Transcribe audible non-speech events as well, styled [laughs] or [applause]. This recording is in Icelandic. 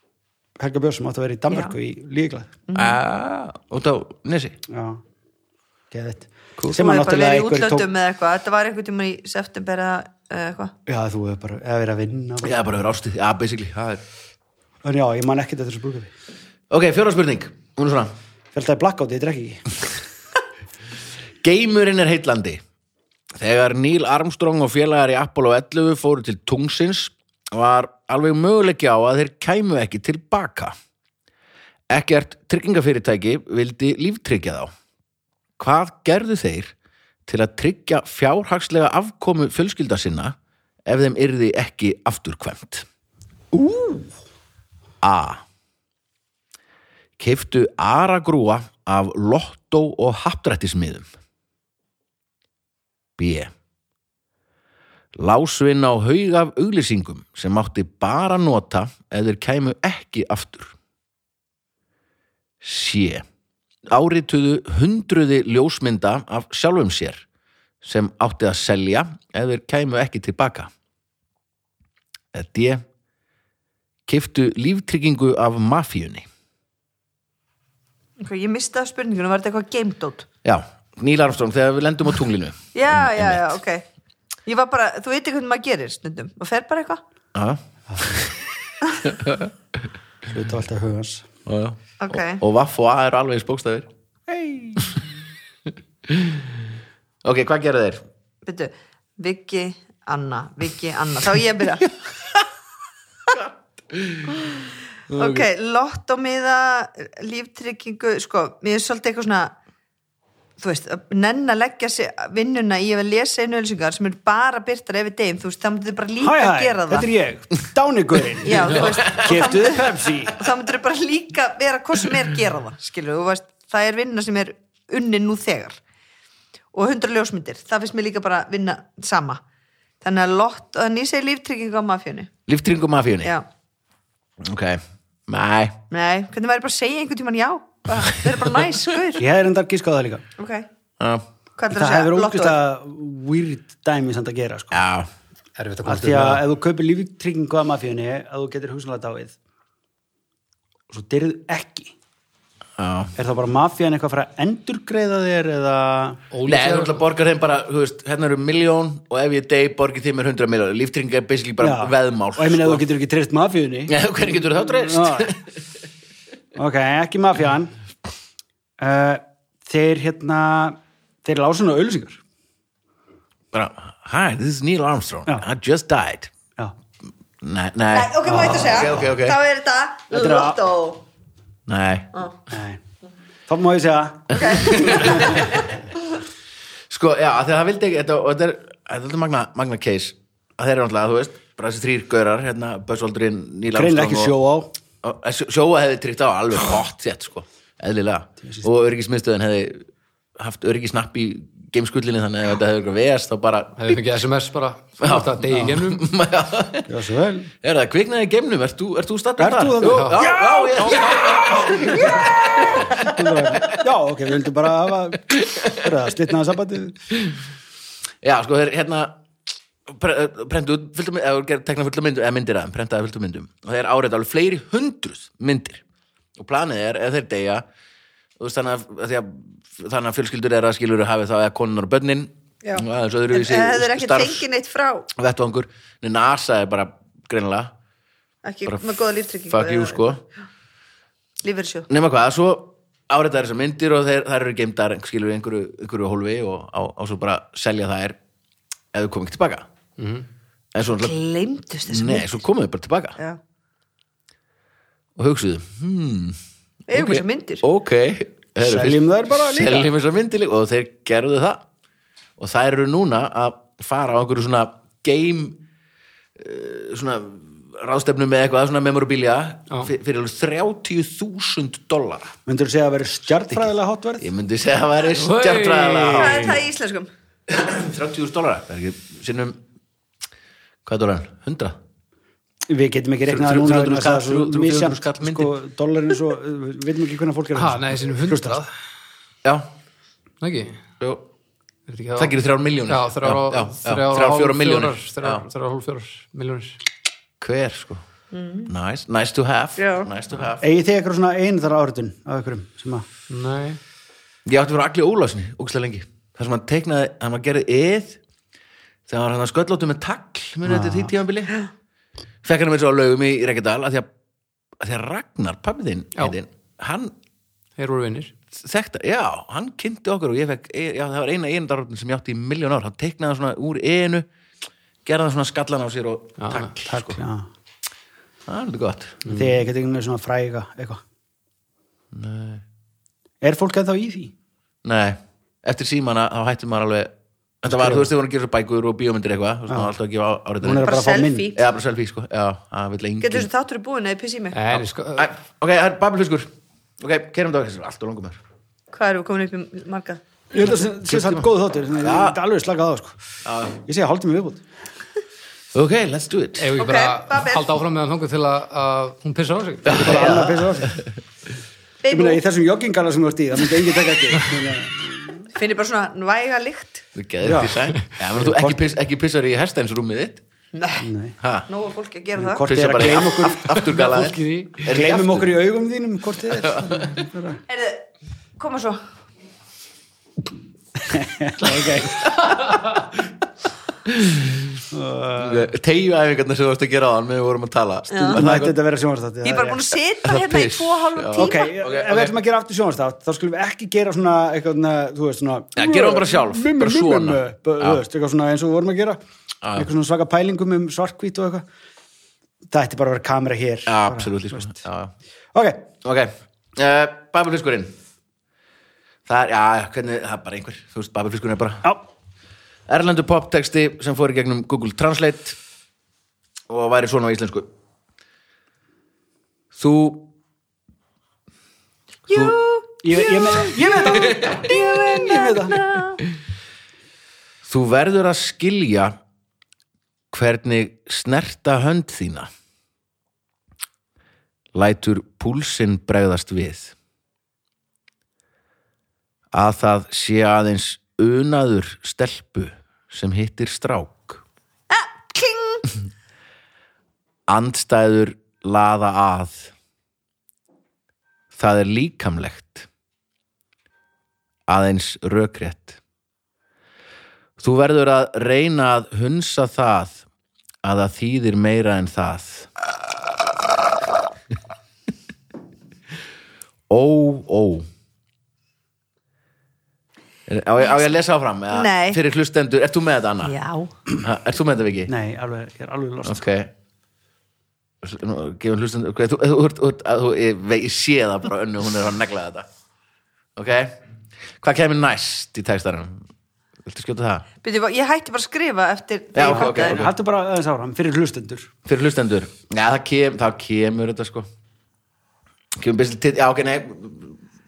Helga Björns sem átti að vera í Danmarku í Líklað Ah, út á nesi Já, geðið Þú sem að hefði bara náttúrulega verið í einhver tók útlöndum eða eitthvað Þetta var einhvern tímann í september eða eða eitthvað Já, þú hefur bara eða verið að vinna bara. Já, bara verið ástið, já, basically það er... En já, ég man ekkert eftir þessu brúkaði Ok, fjóra spurning, hún er svona Fjöldaði blakkátti, ég drekki ekki Geimurinn er heitlandi Þegar Neil Armstrong og félagar í Apollo 11 fóru til tungsins var alveg möguleiki á að þeir kæmu ekki tilbaka. Ekkert tryggingafyrirtæki vildi líftryggja þá. Hvað gerðu þeir til að tryggja fjárhagslega afkomu fjölskylda sinna ef þeim yrði ekki afturkvæmt? Ú! A. Keiftu aragrúa af lottó og happdrættismiðum. B. Lásvinn á haug af auglýsingum sem mátti bara nota ef þeir kæmu ekki aftur. C. Árituðu hundruði ljósmynda af sjálfum sér sem átti að selja ef þeir kæmu ekki tilbaka. Eða D. Kiftu líftryggingu af mafíunni. Ég misti af spurningunum, var þetta eitthvað gamedót? Já, Neil Armstrong þegar við lendum á tunglinu. Já, Mm, já, já, ok Ég var bara, þú veitir hvernig maður gerir stundum og fer bara eitthvað Já, hluta alltaf hugans já, já. Ok, og vaff og a eru alveg spókstafir [laughs] ok, hvað gera þeir? byrju, Viki, Anna, Viki, Anna Þá ég að [laughs] byrja Ok, lottómiða, líftryggingu Sko, mér er svolítið eitthvað svona þú veist, að nenn að leggja sig vinnuna í að lesa einu ölsingar sem eru bara byrtar ef við deyjum, þú veist, þá myndir bara líka hæ hæ, gera það þetta er ég, dánigurinn Já, þú veist, og þá keftuði Pepsi og þá myndir þau bara líka vera hvað sem er gera það, skilur þú veist, það er vinna sem er unni nú þegar og 100 ljósmyndir það finnst mér líka bara vinna sama þannig að lott, að nýsa í líftrygging á mafjunni líftringu mafíunni? já, ok, nei nei, hvernig væri bara að segja einhvern tímann já Bara- það er bara næs, guður ég hefði reyndar gískað það líka ok, já, hvað er það það að hefur segja, ógust lottóið að weird dæmi samt að gera sko. já, Erfitt að af komast upp því að með það. ef þú kaupir líftryggingu af mafíunni að þú getur hugsanlega dáið og svo dyrðu ekki já. er þá bara mafían eitthvað að fara að endurgreiða þér eða Nei, þú ætla að borga þeim bara, þú veist, hérna eru miljón og ef ég dey borgið þeim er 100 miljón líftringa er basically bara Já. veðmál sko. og ég [laughs] minna ef þú getur ekki treyst mafíunni Já, hvernig getur það treyst? Já. ok, ekki mafjan uh, þeir hérna þeir lásun á auðlýsingar [laughs] Bara, hi, this is Neil Armstrog Já. I just died já, Nei, nei, nei, ok, má ég þetta segja Ok, ok, ok. þá er þetta Þetta er að- lottó nei. nei þá má ég segja, Sko, já, af því að það vildi ekki þetta, og þetta er, þetta er magna, magna case að þeir eru náttúrulega, þú veist, bara þessi þrýr gaurar hérna, Bössaldurinn, Níl greinlega ekki sjó á og, að sjó- Sjóa hefði tryggt á alveg hot sett, sko, eðlilega og öryggismiðstöðin hefði haft öryggisnapp í gameskullinni þannig að ef þetta hefði eitthvað veðast þá bara Hefði fengið SMS bara Þetta degi í genum [laughs] já, svo vel er það kviknaði í geimnum, ert þú, ert þú stattur Ert þú Jú, þarna? Já, já, já, já, já, ok, við vildum bara hafa fyrir að slitnaða sabbatið Já, sko, þeir hérna pre- prentu út fullt af myndum, eða gerðu- tekna fullt af myndum, eða myndir aðeim, prentaði fullt af myndum og þeir áreita alveg fleiri hundruð myndir og planið er, ef þeir deyja þú veist þannig að, af því að þannig að fjölskyldur er að skilur hafi þá eða konunar og bönnin Já. og aðeins en öðruvísi það er ekki starf tengið neitt frá vettvangur en NASA er bara greinilega ekki Bara með góða líftryggingu fuck you sko lífverðsjóð nema hvað, svo áreita þessar myndir og þeir, þær eru geimdar skilur í einhverju, einhverju hólfi og á, á svo bara selja þær ef þau komið ekki tilbaka mm Mhm. -hmm. en svo náttúrulega glemdust þessum Nei, svo komuðu bara tilbaka já og hugsuðu hmm, Eigum ok, þessar myndir. ok, heyrðu, Seljum fyrst- þær bara líka. Seljum þessar myndir líka og þeir gerðu það og þær eru núna að fara á einhverju svona game uh, svona ráðstefnu með eitthvað svona memorabilia Já. fyr- fyrir alveg 30.000 dollara myndur þú segja að vera stjartfræðilega hotverð ég myndi segja að það væri stjartræðalega Hvað er það í íslenskum? 30.000 dollara, það er ekki sinnum hvað er dólaran? 100? við getum ekki reiknað Þrjú- núna þrjú- vegna þess að það er þrjú- svo þrjú- misjafnt, skall myndin. sko, dollarinn svo, við veitum ekki hvernig fólk er Ha, nei, sinni hundrað Já, Nei, ekki jú Er þetta ekki á- Það gerir þrjár milljónir. Já, þrjár og- Já, já, já. þrjár og Þrjár, hálf- fjórar milljónir. fjórar, Þrjár þrjár og hálf fjórar miljónir hver sko nice, nice to have Já. nice to have Egið þið eitthvað svona einu þar áritun af ykkurum sem að Nei ég átti að vera allir ólásni, ógislega lengi þar sem hann teiknaði, hann var gerðið eð þegar hann var hann að sköllóttu með tagl munið þetta því tímanbili fekk hann með svo á laugum í Reykjadal að því að, að, því að Ragnar, pabbi þinn Já. heitinn, hann Þeir voru vinnir þekkta, já, hann kynnti okkur og ég fekk, e, já, það var eina einandarrótin sem ég átti í miljón ár, hann teiknaði svona úr einu gerði hann svona skallan á sér og takk, takk, já það er alveg gott þegar ég geti ekki með svona fræga eitthvað Nei. er fólk eða í því? Nei, eftir símana þá hættir maður alveg Þetta var, þú veist, þið voru að gera svo bækur og bíómyndir eitthvað þú veist, maður var alltaf að gefa hún er áriðinu bara að fá mynd selfie. Já, bara selfie, sko, já, það vil engin Getur þessu þáttur er búin eða ég pissi í mig? En, sko, Æ, Ok, það er babilhuskur Ok, kerum þetta okkar, allt og langum þar Hvað erum við komin upp í marga? ég held að það sé samt góð þáttur þannig að ég get alveg slakað á sko. ég segja hálftími viðbútt Ok, let's do it ef Ok, ég bara Babel. halda áfram meðan þangur til að, að hún pissa á sig það er bara annað að pissa á sig ég meina Baby, í þessum joggingala sem þú ert í það myndi engin [laughs] taka eftir Ég meina, finnir bara svona væga lykt Þú geðir Já. [laughs] design Já, menn þú ekki, piss, ekki pissar í herstænsrúmið þitt Nei, nei. Ha, nóg er fólki að gera það hvort þið pissar er að bara í gleyma okkur aft- afturgalaðir. Fólkið í. Er ekki gleymum aftur- okkur í augum þínum hvort þið er [laughs] Þannig að bara- Heyrðu, koma svo Teygjuæfingarnar Eh, sem þú varst að gera á hann við vorum að tala það mætti þetta að vera sjónvarstátt Ég er bara búin að sitja hérna í Piss. tvo og hálfum Já. tíma ok, ef við ætlum að gera aftur sjónvarstátt þá skulum við ekki gera svona eitthvað, svona, þú veist, svona Já, gerum það bara sjálf, Mum, bara mum, svona. mum, mum, bara, Já. þú veist, eitthvað svona eins og við vorum að gera eitthvað svona svaka pælingum um svartkvít og eitthvað það ætti bara að vera kamera hér Já, absolutt sko. Já, já ok, Ok, uh, babelfiskurinn Það er, já, hvernig, það er bara einhver Þú veist, babelfiskurinn er bara já, Erlendu poptexti sem fór í gegnum Google Translate og væri svona á íslensku Þú Jú, ég, ég, með, ég [laughs] með það ég vil ég með það Þú verður að skilja hvernig snerta hönd þína lætur púlsinn bregðast við að það sé aðeins unaður stelpu sem hittir strák Kling, andstæður laða að það er líkamlegt aðeins rökrétt þú verður að reyna að hunsa það að það þýðir meira en það ó, ó Er- á ég, á ég að lesa áfram eða? Nei. fyrir hlustendur, ert þú með þetta Anna? já Ha, ert þú með þetta Viki? nei, alveg, ég er alveg lost ok Nú, gefum hlustan okay, þú, þú, þú, þú, þú, ég, vei- ég sé það bara á önnu hún er að negla þetta ok, hvað kemur næst í textarum viltu skjóta það? Byrju, Ég hætti bara að skrifa eftir Já, þegar ég ok, fattaði. ok, ok. haldur bara aðeins áram fyrir hlustendur fyrir hlustendur, já það, kem, það kemur þetta sko kemur byrst til, já ok, nei